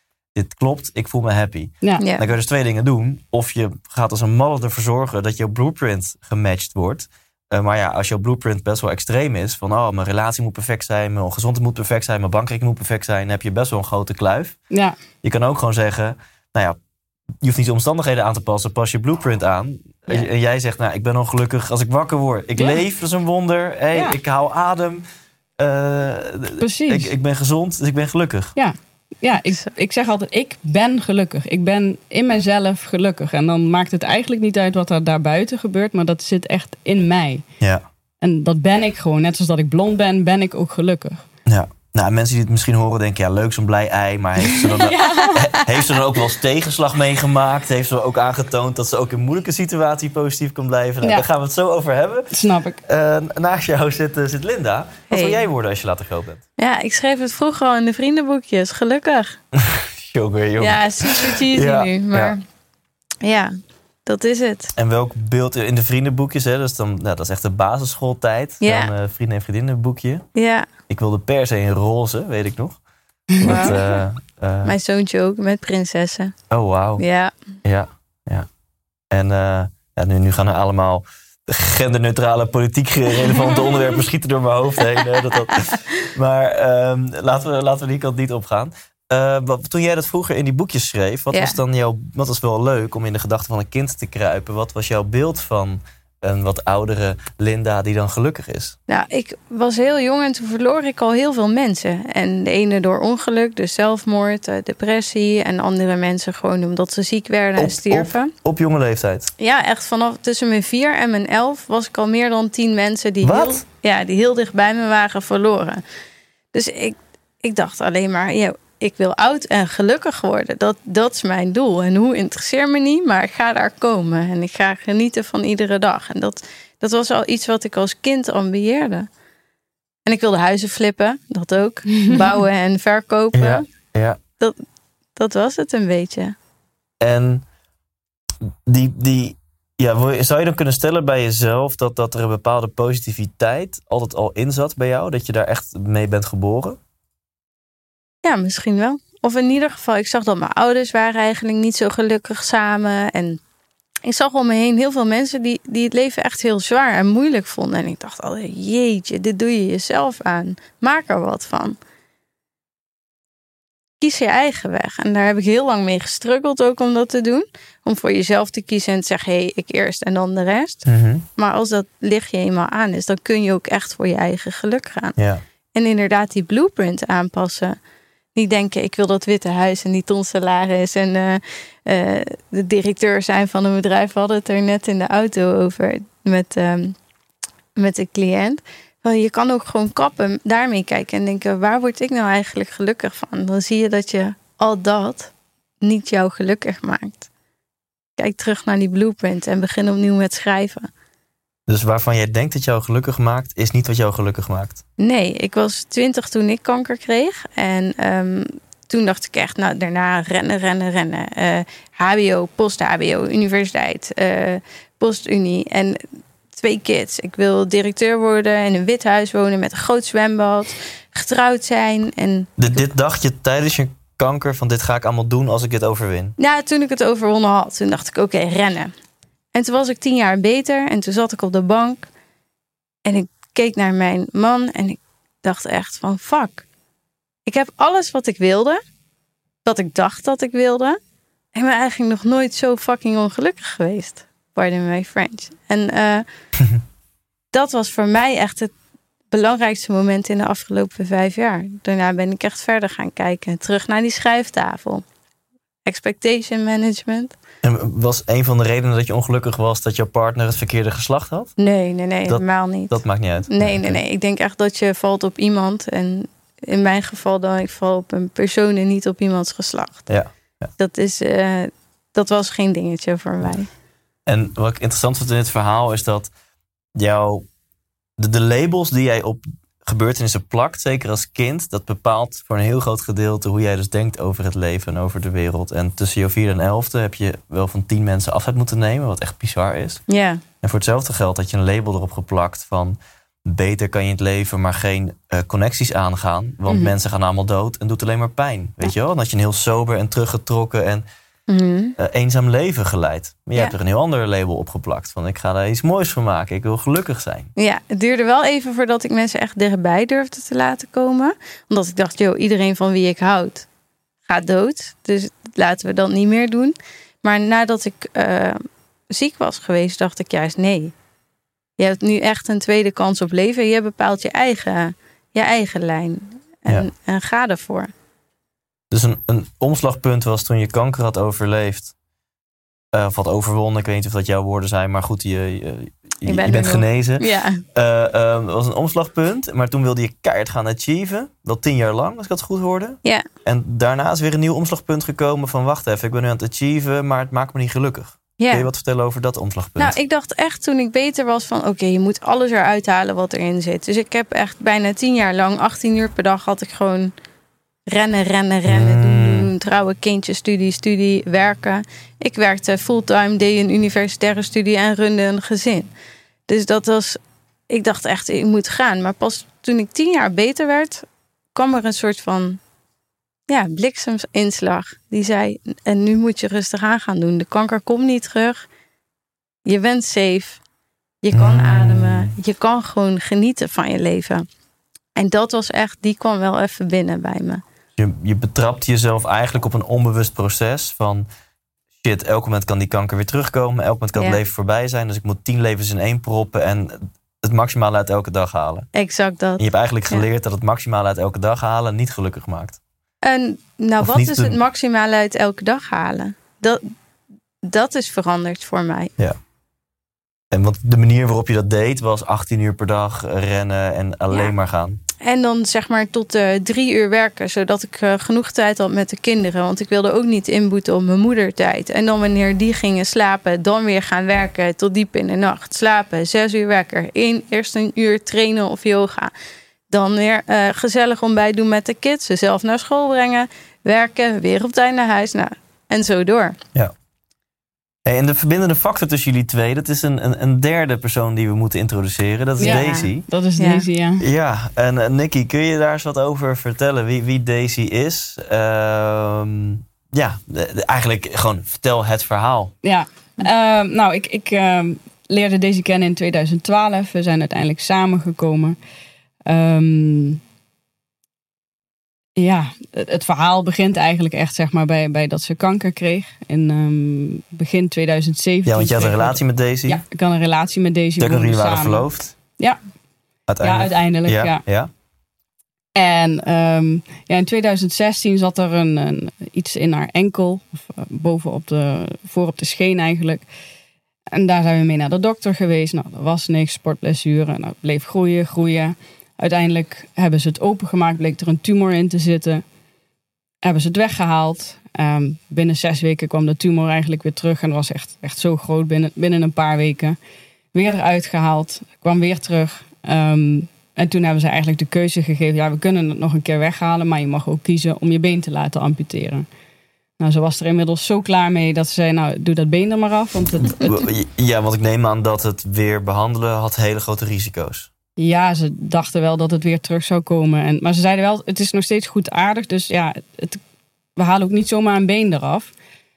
Dit klopt, ik voel me happy. Ja, Ja. Dan kun je dus twee dingen doen. Of je gaat als een malle ervoor zorgen dat jouw blueprint gematcht wordt. Eh, maar ja, als jouw blueprint best wel extreem is, van oh, mijn relatie moet perfect zijn, mijn gezondheid moet perfect zijn, mijn bankrekening moet perfect zijn, dan heb je best wel een grote kluif. ja, Je kan ook gewoon zeggen, nou ja, je hoeft niet de omstandigheden aan te passen, pas je blueprint aan. Ja. En jij zegt, nou, ik ben ongelukkig als ik wakker word. Ik Ja. leef, dat is een wonder. Hey, Ja. Ik hou adem. Eh, precies. ik, ik ben gezond, dus ik ben gelukkig. Ja, ja ik, ik zeg altijd, ik ben gelukkig. Ik ben in mezelf gelukkig. En dan maakt het eigenlijk niet uit wat er daarbuiten gebeurt, maar dat zit echt in mij. Ja. En dat ben ik gewoon. Net zoals dat ik blond ben, ben ik ook gelukkig. Ja. Nou, mensen die het misschien horen denken, ja, leuk zo'n blij ei. Maar heeft ze, dan, he- heeft ze dan ook wel eens tegenslag meegemaakt? Heeft ze ook aangetoond dat ze ook in moeilijke situatie positief kan blijven? Nou, Ja. Daar gaan we het zo over hebben. Snap ik. Eh, naast jou zit, eh, zit Linda. Wat wil jij worden als je later groot bent? Ja, ik schreef het vroeger al in de vriendenboekjes. Gelukkig. Jongen, jongen. Ja, super cheesy Ja, nu. Maar ja. dat is het. En welk beeld in de vriendenboekjes, hè? Dus dan, nou, dat is echt de basisschooltijd. Ja. Dan, eh, vrienden en vriendinnenboekje. Ja, Ik wilde per se een roze, weet ik nog. Eh, eh, mijn zoontje ook met prinsessen. oh, wauw. Ja, Ja, ja. En eh, ja, nu, nu gaan er allemaal genderneutrale, politiek relevante onderwerpen schieten door mijn hoofd heen. hè, dat, dat. Maar ehm, laten, we, laten we die kant niet opgaan. Wat, toen jij dat vroeger in die boekjes schreef, wat Ja. was dan jouw, wat was wel leuk om in de gedachten van een kind te kruipen? Wat was jouw beeld van een wat oudere Linda die dan gelukkig is? nou, ik was heel jong en toen verloor ik al heel veel mensen. En de ene door ongeluk, dus zelfmoord, eh, depressie. En andere mensen gewoon omdat ze ziek werden en Op- stierven. Op jonge leeftijd. Ja, echt vanaf tussen mijn vier en mijn elf was ik al meer dan tien mensen die, Wat? heel, ja, die heel dicht bij me waren verloren. Dus ik, ik dacht alleen maar, ja, ik wil oud en gelukkig worden. Dat, dat is mijn doel. En hoe interesseert me niet, maar ik ga daar komen. En ik ga genieten van iedere dag. En dat, dat was al iets wat ik als kind ambieerde. En ik wilde huizen flippen, dat ook. Bouwen en verkopen. Ja. Ja. Dat was het een beetje. En die, die, ja, zou je dan kunnen stellen bij jezelf dat, dat er een bepaalde positiviteit altijd al in zat bij jou? Dat je daar echt mee bent geboren? Ja, misschien wel. Of in ieder geval, ik zag dat mijn ouders waren eigenlijk niet zo gelukkig samen. En ik zag om me heen heel veel mensen die, die het leven echt heel zwaar en moeilijk vonden. En ik dacht al, jeetje, dit doe je jezelf aan. Maak er wat van. Kies je eigen weg. En daar heb ik heel lang mee gestruggeld ook om dat te doen. Om voor jezelf te kiezen en te zeggen, hé, hey, ik eerst en dan de rest. Maar als dat lichtje eenmaal aan is, dan kun je ook echt voor je eigen geluk gaan. Ja. En inderdaad die blueprint aanpassen. Niet denken, ik wil dat witte huis en die ton salaris en eh, eh, de directeur zijn van een bedrijf. We hadden het er net in de auto over met, ehm, met de cliënt. Wel, je kan ook gewoon kappen, daarmee kijken en denken, waar word ik nou eigenlijk gelukkig van? Dan zie je dat je al dat niet jou gelukkig maakt. Kijk terug naar die blueprint en begin opnieuw met schrijven. Dus waarvan jij denkt dat jou gelukkig maakt, is niet wat jou gelukkig maakt. Nee, ik was twintig toen ik kanker kreeg. En ehm, toen dacht ik echt, nou daarna rennen, rennen, rennen. Eh, HBO, post-HBO, universiteit, eh post-unie en twee kids. Ik wil directeur worden in een wit huis wonen met een groot zwembad. Getrouwd zijn. En Dit, dit dacht je tijdens je kanker van dit ga ik allemaal doen als ik dit overwin. nou, toen ik het overwonnen had, toen dacht ik, oké, rennen. En toen was ik tien jaar beter en toen zat ik op de bank. En ik keek naar mijn man en ik dacht echt van, fuck. Ik heb alles wat ik wilde, wat ik dacht dat ik wilde. Ik ben eigenlijk nog nooit zo fucking ongelukkig geweest. Pardon my French. En eh, dat was voor mij echt het belangrijkste moment in de afgelopen vijf jaar. Daarna ben ik echt verder gaan kijken. Terug naar die schrijftafel. Expectation management. En was een van de redenen dat je ongelukkig was dat jouw partner het verkeerde geslacht had? Nee, nee, nee, Dat- helemaal niet. Dat maakt niet uit. Nee, nee, nee. Ik denk echt dat je valt op iemand en in mijn geval dan ik val op een persoon en niet op iemands geslacht. Ja, Dat, is, eh, dat was geen dingetje voor mij. En wat ik interessant vind in dit verhaal is dat jouw, de, de labels die jij op gebeurtenissen plakt, zeker als kind, dat bepaalt voor een heel groot gedeelte hoe jij dus denkt over het leven en over de wereld. En tussen je vierde en elfde heb je wel van tien mensen afscheid moeten nemen, wat echt bizar is. Ja, En voor hetzelfde geld had je een label erop geplakt van beter kan je het leven maar geen eh, connecties aangaan, want Mhm. mensen gaan allemaal dood en doet alleen maar pijn. Weet je wel? Had je een heel sober en teruggetrokken en Mhm. eh, eenzaam leven geleid. Maar je Ja. hebt er een heel ander label op geplakt. Van ik ga daar iets moois van maken. Ik wil gelukkig zijn. ja, het duurde wel even voordat ik mensen echt dichtbij durfde te laten komen. Omdat ik dacht, joh, iedereen van wie ik houd gaat dood. Dus laten we dat niet meer doen. Maar nadat ik eh, ziek was geweest, dacht ik juist nee. Je hebt nu echt een tweede kans op leven. Je bepaalt je eigen, je eigen lijn. En, Ja. en ga ervoor. Dus een, een omslagpunt was toen je kanker had overleefd. Eh, of had overwonnen. Ik weet niet of dat jouw woorden zijn. Maar goed, je, je, je- je ben bent genezen. Ja, Eh, eh, dat was een omslagpunt. Maar toen wilde je keihard gaan achieven. Wel tien jaar lang, als ik dat goed hoorde. Ja. En daarna is weer een nieuw omslagpunt gekomen van... wacht even, ik ben nu aan het achieven, maar het maakt me niet gelukkig. ja. Kun je wat vertellen over dat omslagpunt? Nou, ik dacht echt toen ik beter was van... oké, je moet alles eruit halen wat erin zit. Dus ik heb echt bijna tien jaar lang, 18 uur per dag... had ik gewoon rennen, rennen, rennen, doen, doen, doen. Trouwen, kindje, studie, studie, werken. Ik werkte fulltime, deed een universitaire studie en runde een gezin. Dus dat was... Ik dacht echt, ik moet gaan. Maar pas toen ik tien jaar beter werd... kwam er een soort van ja, blikseminslag. Die zei, en nu moet je rustig aan gaan doen. De kanker komt niet terug. Je bent safe. Je kan Mm. ademen. Je kan gewoon genieten van je leven. En dat was echt, die kwam wel even binnen bij me. Je, je betrapt jezelf eigenlijk op een onbewust proces van... shit, elk moment kan die kanker weer terugkomen. Elk moment kan het Ja. leven voorbij zijn. Dus ik moet tien levens in één proppen en het maximale uit elke dag halen. Exact dat. En je hebt eigenlijk Ja. geleerd dat het maximale uit elke dag halen niet gelukkig maakt. En nou, Of wat is het maximale uit elke dag halen? Dat, dat is veranderd voor mij. En want de manier waarop je dat deed was 18 uur per dag rennen en alleen Ja. maar gaan. En dan zeg maar tot eh, drie uur werken, zodat ik eh, genoeg tijd had met de kinderen. Want ik wilde ook niet inboeten op mijn moedertijd. En dan wanneer die gingen slapen, dan weer gaan werken tot diep in de nacht. Slapen, zes uur wekker. Eén, eerst een uur trainen of yoga. Dan weer eh, gezellig ontbijt doen met de kids. Ze zelf naar school brengen. Werken, weer op tijd naar huis. Nou, en zo door. Hey, en de verbindende factor tussen jullie twee, dat is een, een, een derde persoon die we moeten introduceren. Dat is Ja. Daisy. Dat is Ja. Daisy, ja. Ja, en uh, Nicky, kun je daar eens wat over vertellen? Wie, wie Daisy is? Ehm, ja, de- de- eigenlijk gewoon vertel het verhaal. Ja, Ehm, nou, ik, ik ehm, leerde Daisy kennen in 2012. We zijn uiteindelijk samengekomen. Ehm, ja, het, het verhaal begint eigenlijk echt zeg maar, bij, bij dat ze kanker kreeg. In ehm, begin 2017. Ja, want je had een relatie met Daisy. Ja, ik had een relatie met Daisy. Nog, we jullie waren verloofd. Ja. Ja, Uiteindelijk. uiteindelijk. Ja, ja, ja. En ehm, ja, in 2016 zat er een, een, iets in haar enkel, of eh, boven op de, voor op de scheen eigenlijk. En daar zijn we mee naar de dokter geweest. Nou, er was niks, sportblessure. Nou, het bleef groeien, groeien. Uiteindelijk hebben ze het opengemaakt, bleek er een tumor in te zitten. Hebben ze het weggehaald. Ehm, binnen zes weken kwam de tumor eigenlijk weer terug. En was echt, echt zo groot binnen, binnen een paar weken. Weer eruit gehaald, kwam weer terug. Ehm, en toen hebben ze eigenlijk de keuze gegeven: ja, we kunnen het nog een keer weghalen, maar je mag ook kiezen om je been te laten amputeren. Nou, ze was er inmiddels zo klaar mee dat ze zei: Nou, doe dat been er maar af. Want het- Ja, want ik neem aan dat het weer behandelen had hele grote risico's. Ja, ze dachten wel dat het weer terug zou komen. En, maar ze zeiden wel: Het is nog steeds goed aardig. Dus ja, het, we halen ook niet zomaar een been eraf.